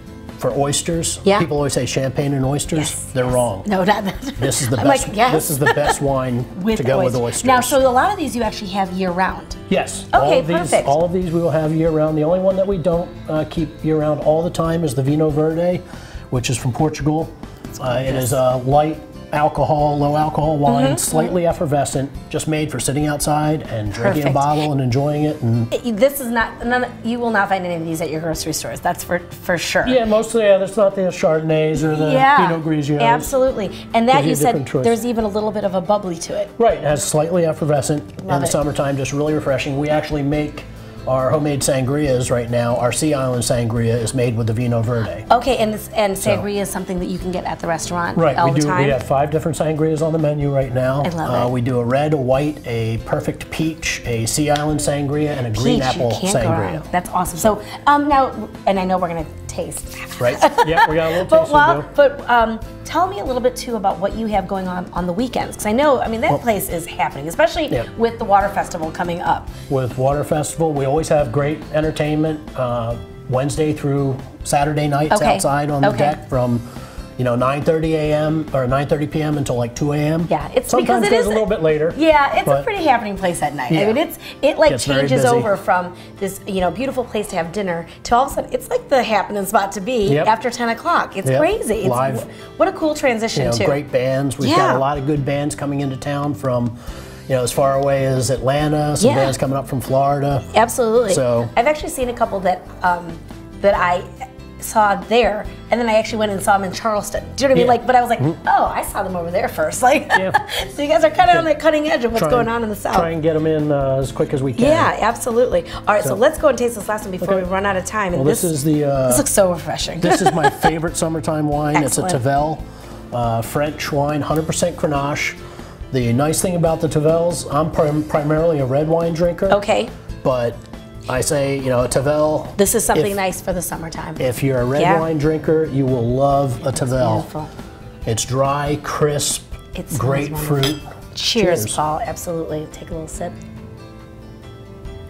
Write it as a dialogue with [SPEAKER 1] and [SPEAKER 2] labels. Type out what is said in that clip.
[SPEAKER 1] for oysters.
[SPEAKER 2] Yeah.
[SPEAKER 1] People always say champagne and oysters.
[SPEAKER 2] Yes,
[SPEAKER 1] They're
[SPEAKER 2] yes.
[SPEAKER 1] wrong.
[SPEAKER 2] No, not that.
[SPEAKER 1] This is the
[SPEAKER 2] I'm
[SPEAKER 1] best.
[SPEAKER 2] like, yes.
[SPEAKER 1] This is the best wine
[SPEAKER 2] with
[SPEAKER 1] to go with
[SPEAKER 2] oysters.
[SPEAKER 1] oysters.
[SPEAKER 2] Now, so a lot of these you actually have year round.
[SPEAKER 1] Yes. all
[SPEAKER 2] Okay,
[SPEAKER 1] of these,
[SPEAKER 2] perfect.
[SPEAKER 1] All of these we will have year round. The only one that we don't uh, keep year round all the time is the Vino Verde, which is from Portugal. Uh, it is a light alcohol, low alcohol wine,
[SPEAKER 2] Mm-hmm,
[SPEAKER 1] slightly effervescent, just made for sitting outside and drinking
[SPEAKER 2] Perfect.
[SPEAKER 1] a bottle and enjoying it. And
[SPEAKER 2] It- this is not. None, you will not find any of these at your grocery stores. That's for for sure.
[SPEAKER 1] yeah, mostly yeah, that's not the Chardonnays or the
[SPEAKER 2] Yeah,
[SPEAKER 1] Pinot Grigios.
[SPEAKER 2] absolutely. And that
[SPEAKER 1] you
[SPEAKER 2] you said
[SPEAKER 1] choice.
[SPEAKER 2] there's even a little bit of a bubbly to it.
[SPEAKER 1] Right, it has slightly effervescent
[SPEAKER 2] Love in
[SPEAKER 1] the
[SPEAKER 2] it.
[SPEAKER 1] summertime, just really refreshing. We actually make our homemade sangrias right now. Our Sea Island sangria is made with the Vino Verde.
[SPEAKER 2] Okay, and this and sangria is something that you can get at the restaurant
[SPEAKER 1] Right,
[SPEAKER 2] all
[SPEAKER 1] we
[SPEAKER 2] the
[SPEAKER 1] do.
[SPEAKER 2] time.
[SPEAKER 1] We have five different sangrias on the menu right now.
[SPEAKER 2] I love
[SPEAKER 1] uh,
[SPEAKER 2] it.
[SPEAKER 1] We do a red, a white, a perfect peach, a Sea Island sangria, and a green
[SPEAKER 2] Peach,
[SPEAKER 1] apple
[SPEAKER 2] can't go
[SPEAKER 1] sangria.
[SPEAKER 2] That's awesome. So um, now, and I know we're gonna taste.
[SPEAKER 1] Right? yeah, we got a little
[SPEAKER 2] But
[SPEAKER 1] taste
[SPEAKER 2] well,
[SPEAKER 1] to
[SPEAKER 2] but um, tell me a little bit too about what you have going on on the weekends, because I know, I mean, that place is happening, especially
[SPEAKER 1] Yeah.
[SPEAKER 2] with the water festival coming up.
[SPEAKER 1] With Water Festival, we always have great entertainment uh, Wednesday through Saturday nights
[SPEAKER 2] Okay,
[SPEAKER 1] outside on the
[SPEAKER 2] okay.
[SPEAKER 1] deck from. You know, 9:30 a.m. or 9:30 p.m. until like 2 a.m.
[SPEAKER 2] Yeah, it's
[SPEAKER 1] sometimes
[SPEAKER 2] because it
[SPEAKER 1] goes
[SPEAKER 2] is
[SPEAKER 1] a little bit later.
[SPEAKER 2] Yeah, it's a pretty happening place at night. I mean, it's it like
[SPEAKER 1] Gets
[SPEAKER 2] changes over from this you know beautiful place to have dinner to all of a sudden it's like the happening spot to be
[SPEAKER 1] Yep.
[SPEAKER 2] after 10 o'clock. It's
[SPEAKER 1] Yep.
[SPEAKER 2] crazy. It's
[SPEAKER 1] Live.
[SPEAKER 2] what a cool transition
[SPEAKER 1] you know,
[SPEAKER 2] too.
[SPEAKER 1] great bands. We've
[SPEAKER 2] Yeah.
[SPEAKER 1] got a lot of good bands coming into town from, you know, as far away as Atlanta. Some
[SPEAKER 2] Yeah.
[SPEAKER 1] bands coming up from Florida.
[SPEAKER 2] Absolutely.
[SPEAKER 1] So-
[SPEAKER 2] I've actually seen a couple that um, that I saw there, and then I actually went and saw them in Charleston. Do you know what I mean?
[SPEAKER 1] Yeah.
[SPEAKER 2] Like, but I was like, oh, I saw them over there first. Like,
[SPEAKER 1] Yeah.
[SPEAKER 2] so you guys are kind of on the cutting edge of what's
[SPEAKER 1] Try
[SPEAKER 2] going on in the south.
[SPEAKER 1] Try and get them in uh, as quick as we can.
[SPEAKER 2] yeah, absolutely. All right, so,
[SPEAKER 1] So-
[SPEAKER 2] let's go and taste this last one before
[SPEAKER 1] Okay.
[SPEAKER 2] we run out of time. And
[SPEAKER 1] Well, this is the. Uh,
[SPEAKER 2] this looks so refreshing.
[SPEAKER 1] this is my favorite summertime wine. It's a Tavel, uh, French wine, 100% Grenache. The nice thing about the Tavels, I'm prim- primarily a red wine drinker.
[SPEAKER 2] okay,
[SPEAKER 1] But I say, you know, a Tavel.
[SPEAKER 2] this is something
[SPEAKER 1] if,
[SPEAKER 2] nice for the summertime.
[SPEAKER 1] If you're a red
[SPEAKER 2] Yeah.
[SPEAKER 1] wine drinker, you will love a Tavel.
[SPEAKER 2] Beautiful.
[SPEAKER 1] It's dry, crisp,
[SPEAKER 2] It smells
[SPEAKER 1] grapefruit.
[SPEAKER 2] Cheers,
[SPEAKER 1] Cheers.
[SPEAKER 2] Paul. Absolutely. Take a little sip.